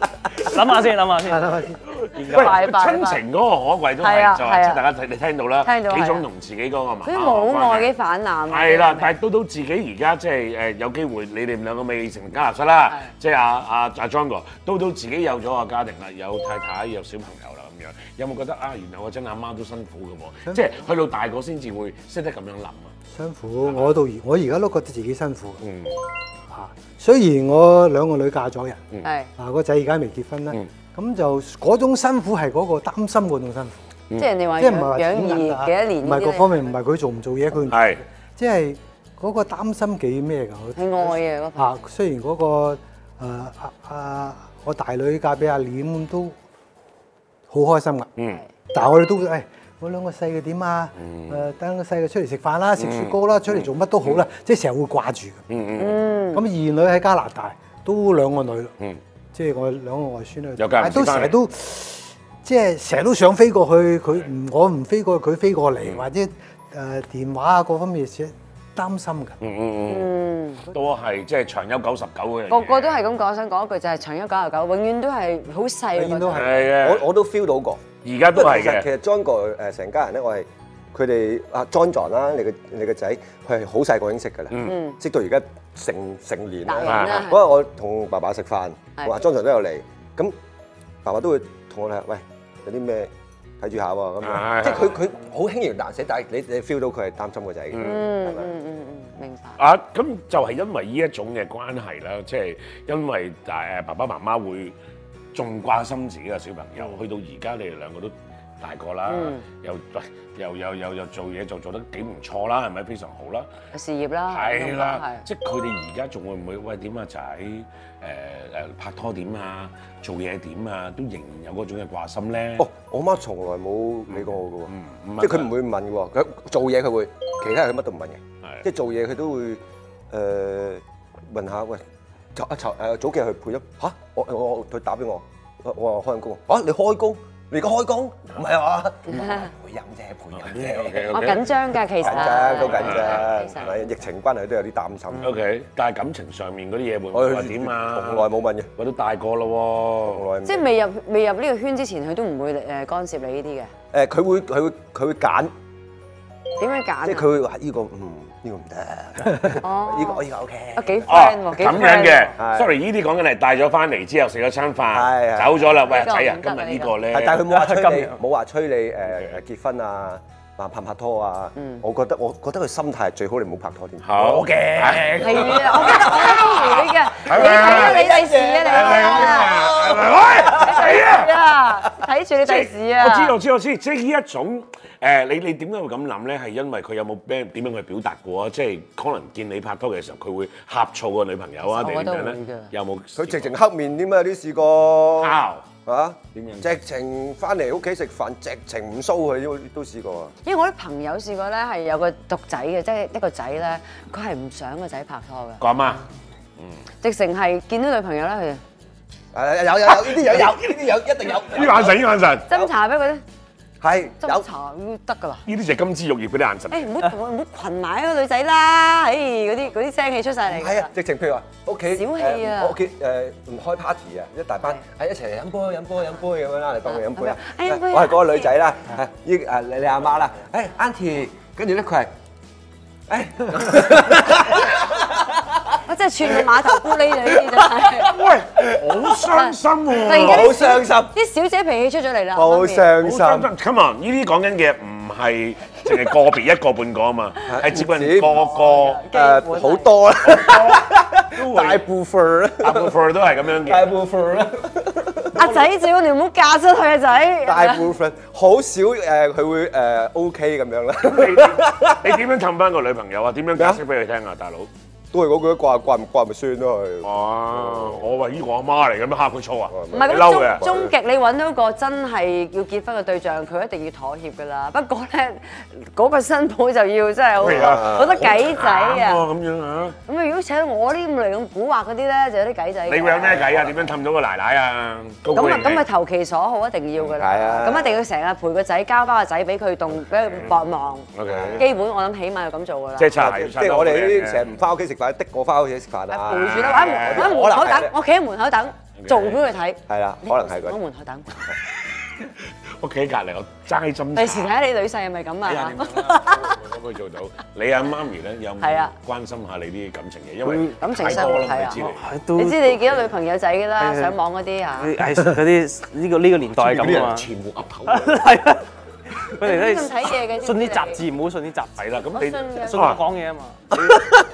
諗下先，諗下先。睇下先。喂，拜拜親情嗰個可貴都係啊係就係係啊即係大家你聽到啦，聽到幾係啊種同自己嗰個文化嗰啲母愛有關嘅係反濫啊係啦，係咪但係到到自己而家即係誒有機會，你哋兩個未成家立室啦，即係阿阿阿 John 哥，到到自己有咗個家庭啦，有太太有小朋友啦咁樣，有冇覺得啊？原來我真係阿媽都辛苦嘅喎，即係去到大個先至會識得咁樣諗啊！辛苦，我到而我而家都覺得自己辛苦。嗯，嚇，雖然我兩個女嫁咗人，係，嗱個仔而家未結婚啦，咁就嗰種辛苦係嗰個擔心嗰種辛苦。即係你話即係唔係話養錢銀兒啊幾多年？唔係各方面，唔係佢做唔做嘢，佢唔係即係嗰個擔心幾咩㗎？我係愛嘅嗰份啊，雖然嗰、個呃啊啊我大女嫁俾阿廉都好開心㗎，嗯，但係我哋都誒。我兩個細嘅點啊？誒、等個細嘅出嚟食飯嗯啦，食雪糕啦，出嚟做乜都好啦，即係成日會掛住嘅。嗯咁二女喺加拿大都兩個女啦。嗯即係我兩個外孫啦。有間唔時但係都翻嚟成日都即係成日都想飛過去，佢唔我唔飛過去，佢飛過嗯嚟，或者誒、呃、電話啊各方面嘢擔心㗎。嗯嗯嗯，都係即係長休九十九嘅樣嘢，個個都係咁講，我想講一句就係長休九十九，永遠都係好細。永遠都係係我嘅，我都 feel 到過。而家都係其實其嘅，實 John 哥誒成家人咧，我係佢哋啊 John John 啦，你個你個仔，佢係好細個已經識㗎啦，嗯啊識到而家成成年大人啦啦係。嗰日我同爸爸食飯，係我話 John John 都有嚟，咁爸爸都會同我哋話：喂，有啲咩睇住下喎咁係樣。即係佢佢好輕描淡寫，但係你你 feel 到佢係擔心個仔嘅，係咪？嗯嗯嗯，明白。啊，咁就係因為呢一種嘅關係啦，即係因為誒爸爸媽媽會仲關心自己嘅小朋友，嗯去到而家你哋兩個都大個啦，又喂又又又又做嘢就做得幾唔錯啦，係咪非常好啦？事業啊啦，係啦，係即係佢哋而家仲會唔會喂點啊仔？誒誒拍拖點啊？做嘢點啊？都仍然有嗰種嘅掛心咧。哦，我媽從來冇理過我嘅嗯唔喎，即係佢唔會問嘅喎，佢做嘢佢會，其他佢乜都唔問係嘅，即係做嘢佢都會誒、呃、問下喂，就啊就誒早幾日去配咗吓，我我我佢打俾我，我我話開緊工啊，你開工？你而家開工？唔 係啊嘛，配音 啫，配音啫，我緊張㗎，其實緊張都緊其張，係咪實疫情關係都有啲擔心， O K，但係感情上面嗰啲嘢會唔我會話點啊？從來冇問嘅，喂，都大個咯喎從。來冇即係未入未入呢個圈之前，佢都唔會誒干涉你呢啲嘅。誒佢會佢會佢會揀。點樣揀啊？即係佢會話呢個嗯呢個唔得， 呢個呢個 OK。啊幾哦 friend 喎，幾咁樣 friend 嘅係，sorry，呢啲講緊係帶咗翻嚟之後食咗餐係飯，係走咗啦。喂，呢個仔啊，唔得今啊日呢呢個個咧，但係佢冇話催今你日，冇話催你誒誒結婚啊，話拍唔拍拖啊。我覺得我覺得佢心態最好，你唔好拍拖添。好我嘅係係啊，我覺得我都會嘅。你睇啊，你第時啊，你啊，係咪喂，係啊！係啊，睇住你即係第時啊。我知道，我知道，我知道，即係呢一種誒，你你點解會咁諗咧？係因為佢有冇咩點樣去表達過啊？即係可能見你拍拖嘅時候，佢會呷醋個女朋友啊，定我點覺得樣會㗎咧？有冇？佢直情黑面添啊，有啲試過拗啊，點樣直情翻嚟屋企食飯，直情唔蘇佢都都試過啊。因為我啲朋友試過咧，係有個獨仔嘅，即係一個仔咧，佢係唔想個仔拍拖嘅，講阿媽，直情係見到女朋友咧，佢誒有有有呢啲有有呢啲有一定有。呢眼神，呢眼神，就斟茶俾佢咧，係斟有茶得㗎啦。呢啲就係金枝玉葉嗰啲眼神。誒唔好唔好群埋嗰個女仔啦，誒嗰啲嗰啲聲氣出晒嚟㗎係啊啦，，直情譬如話屋企小氣啊誒我屋企誒唔開 party 啊，一大班係一齊嚟飲杯飲杯飲杯咁樣啦，你幫佢飲杯啊哎呀！杯啊我係嗰個女仔啦，誒依誒你你阿媽啦，誒 Auntie，跟住咧佢係我真係串到碼頭咕喱你呢啲真係。喂，好傷心突喎然！間好傷心，啲小姐脾氣出咗嚟啦，好傷好心，真 Come on，呢啲講緊嘅唔係淨係個別一個半個啊嘛，係接近個 à? 個誒好多啦，都 大會部分啦，大部分都係咁樣大嘅。部分啦，阿仔，最好你唔好嫁出去啊仔。大部分好少誒佢會誒 OK 咁樣啦， 你你點樣氹翻個女朋友啊？點樣解釋俾佢聽啊，大佬？都係嗰句掛掛唔掛咪算咯 Ờ, 佢，哦，我話依個阿媽嚟嘅咩？嚇佢醋啊？唔係你嬲咁嘅終終極，你揾到個真係要結婚嘅對象，佢一定要妥協㗎啦。不過咧，嗰個新抱就要真係係好啊好多計仔啱啊。喎咁樣啊！咁如果請我呢咁嚟咁古惑嗰啲咧，就有啲計仔嘅。你會有咩計啊？點樣氹到個奶奶啊？高高咁啊興，咁啊興投其所好一定要㗎係啦啊，咁一定要成日陪個仔，交翻個仔俾佢動，俾佢博望。 OK 基本我諗起碼要咁做㗎啦。即係擦鞋，即係我哋呢啲成日唔翻屋企食飯，的我翻屋企食飯 À, 啊，陪住啦，Dạ, 我喺門我喺門口等，我企喺門口等，做俾佢睇。係啦，可能係佢我喺。門口等，屋企隔離，我齋斟茶。第時睇下你女婿係咪咁睇下啊點？ 樣啦，可唔可以做到？你阿媽咪咧有係啊冇關心下你啲感情嘢？因為感情太生多活啦，係咪啊知你。都你知你幾多女朋友仔㗎啦，係上網嗰啲啊，係嗰啲呢個呢個年代係咁啊嘛，全部噏頭。係啊，佢哋咧你咁睇嘢嘅知唔知信啲你雜誌，唔好信啲雜誌，係啦，咁信你嘅信我講嘢啊嘛。